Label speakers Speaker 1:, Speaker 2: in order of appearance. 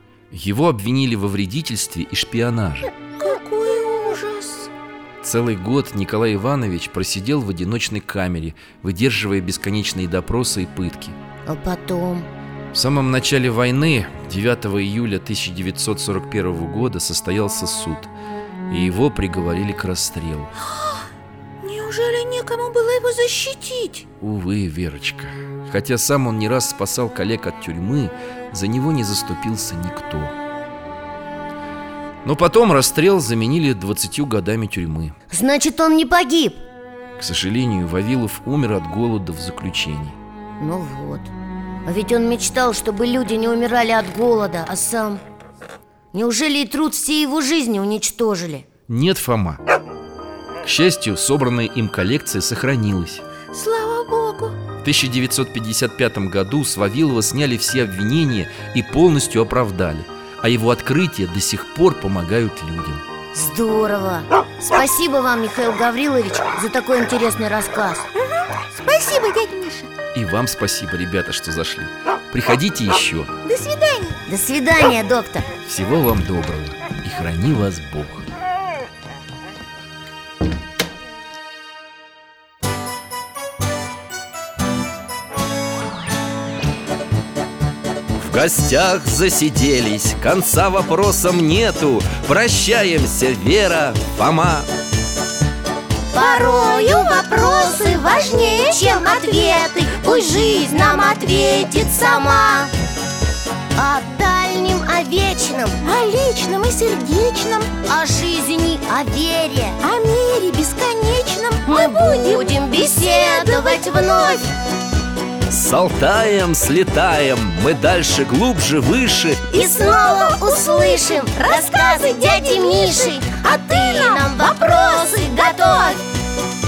Speaker 1: Его обвинили во вредительстве и шпионаже.
Speaker 2: Какой ужас!
Speaker 1: Целый год Николай Иванович просидел в одиночной камере, выдерживая бесконечные допросы и пытки.
Speaker 3: А потом?
Speaker 1: В самом начале войны, 9 июля 1941 года, состоялся суд, и его приговорили к расстрелу.
Speaker 2: Неужели некому было его защитить?
Speaker 1: Увы, Верочка. Хотя сам он не раз спасал коллег от тюрьмы, за него не заступился никто. Но потом расстрел заменили 20 годами тюрьмы.
Speaker 3: Значит, он не погиб
Speaker 1: К сожалению, Вавилов умер от голода в заключении.
Speaker 3: Ну вот А ведь он мечтал, чтобы люди не умирали от голода А сам... Неужели и труд всей его жизни уничтожили?
Speaker 1: Нет Фома. К счастью, собранная им коллекция сохранилась.
Speaker 2: Слава богу!
Speaker 1: В 1955 году с Вавилова сняли все обвинения и полностью оправдали. А его открытия до сих пор помогают людям.
Speaker 3: Здорово! Спасибо вам, Михаил Гаврилович, за такой интересный рассказ
Speaker 2: Спасибо, дядя Миша!
Speaker 1: И вам спасибо, ребята, что зашли. Приходите еще.
Speaker 2: До свидания!
Speaker 3: До свидания, доктор
Speaker 1: Всего вам доброго и храни вас Бог. В гостях засиделись, конца вопросам нету. Прощаемся, Вера, Фома.
Speaker 3: Порою вопросы важнее, чем ответы Пусть жизнь нам ответит сама О дальнем, о вечном,
Speaker 2: О личном и сердечном,
Speaker 3: о жизни, о вере
Speaker 2: о мире бесконечном
Speaker 3: Мы будем беседовать вновь
Speaker 1: С Алтаем слетаем, мы дальше, глубже, выше.
Speaker 3: И снова услышим рассказы дяди Миши А ты нам вопросы готовь